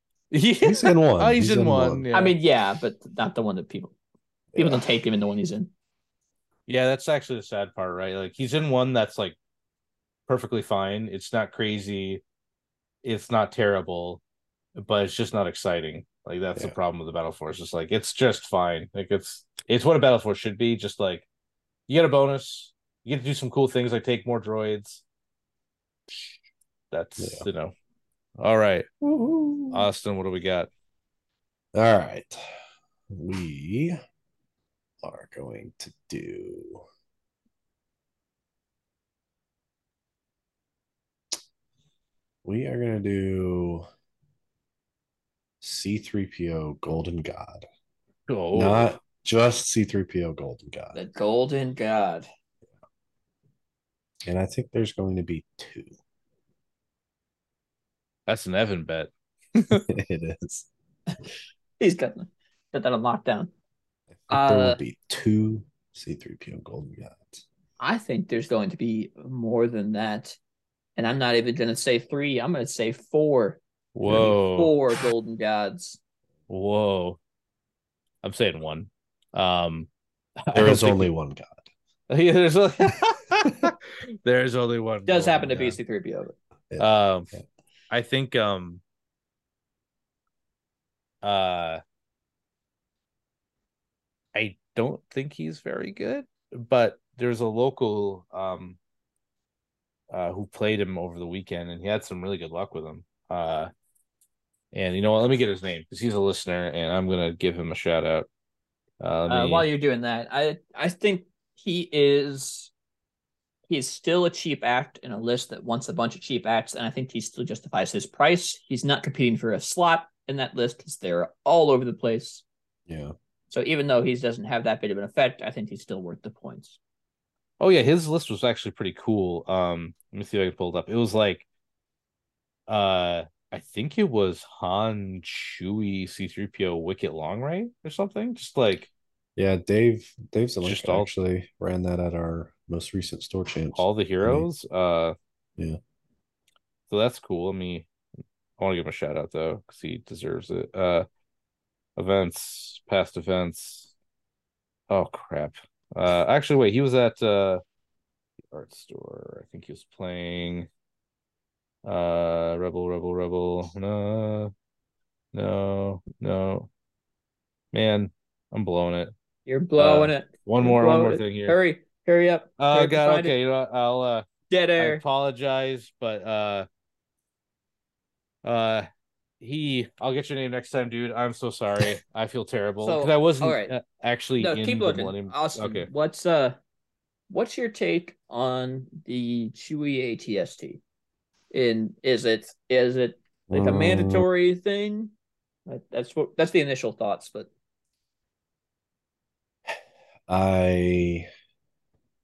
Yeah. He's in one. Oh, he's, in, one. Yeah. I mean, yeah, but not the one that people people don't take him in the one he's in. Yeah, that's actually the sad part, right? Like he's in one that's like perfectly fine. It's not crazy. it's not terrible, but it's just not exciting. Like that's the problem with the Battle Force. It's like it's just fine. Like it's it's what a Battle Force should be. Just like you get a bonus, you get to do some cool things like take more droids. That's Yeah. you know. All right, Austin, what do we got? All right. We are going to do we are going to do C3PO Golden God. Oh, Not just C3PO Golden God. The Golden God. And I think there's going to be two. That's an Evan bet. it is. He's got, got that on lockdown. I think there Uh, will be two C3PO Golden Gods. I think there's going to be more than that. And I'm not even going to say three. I'm going to say four. Whoa, Four Golden Gods. whoa. I'm saying one. Um, I There don't is think- only one God. Yeah, there's only, there's only one. Does happen to be C3PO. Um, Yeah. I think um, uh, I don't think he's very good, but there's a local um, uh, who played him over the weekend, and he had some really good luck with him. Uh, and you know what? Let me get his name because he's a listener, and I'm gonna give him a shout out. Uh, let Uh, while you're doing that, I I think he is he's still a cheap act in a list that wants a bunch of cheap acts, and I think he still justifies his price. He's not competing for a slot in that list because they're all over the place. Yeah. So even though he doesn't have that big of an effect, I think he's still worth the points. Oh yeah, his list was actually pretty cool. Um, let me see if I can pull it up. It was like, uh, I think it was Han, Chewie, C-3PO, Wicket, Logray or something. Just like Yeah, Dave Dave Zelenka all- actually ran that at our most recent store champs. all the heroes. Uh, Yeah. So that's cool. Let me. I want to give him a shout out though, because he deserves it. Uh, events, past events. Oh crap. Uh, actually, wait. He was at uh, the art store. I think he was playing. Uh, Rebel, Rebel, Rebel. No, no, no. Man, I'm blowing it. You're blowing Uh, it. One more, one more it. thing here. Hurry, hurry up. Oh and God. it. Okay, you know what? I'll uh. Dead I air. apologize, but uh uh he I'll get your name next time, dude. I'm so sorry. I feel terrible So, because I wasn't right. uh, actually No, in keep the looking. Millennium. Austin, Okay. what's uh what's your take on the Chewy ATST? In is it is it like a Mm, mandatory thing? That's what that's the initial thoughts, but I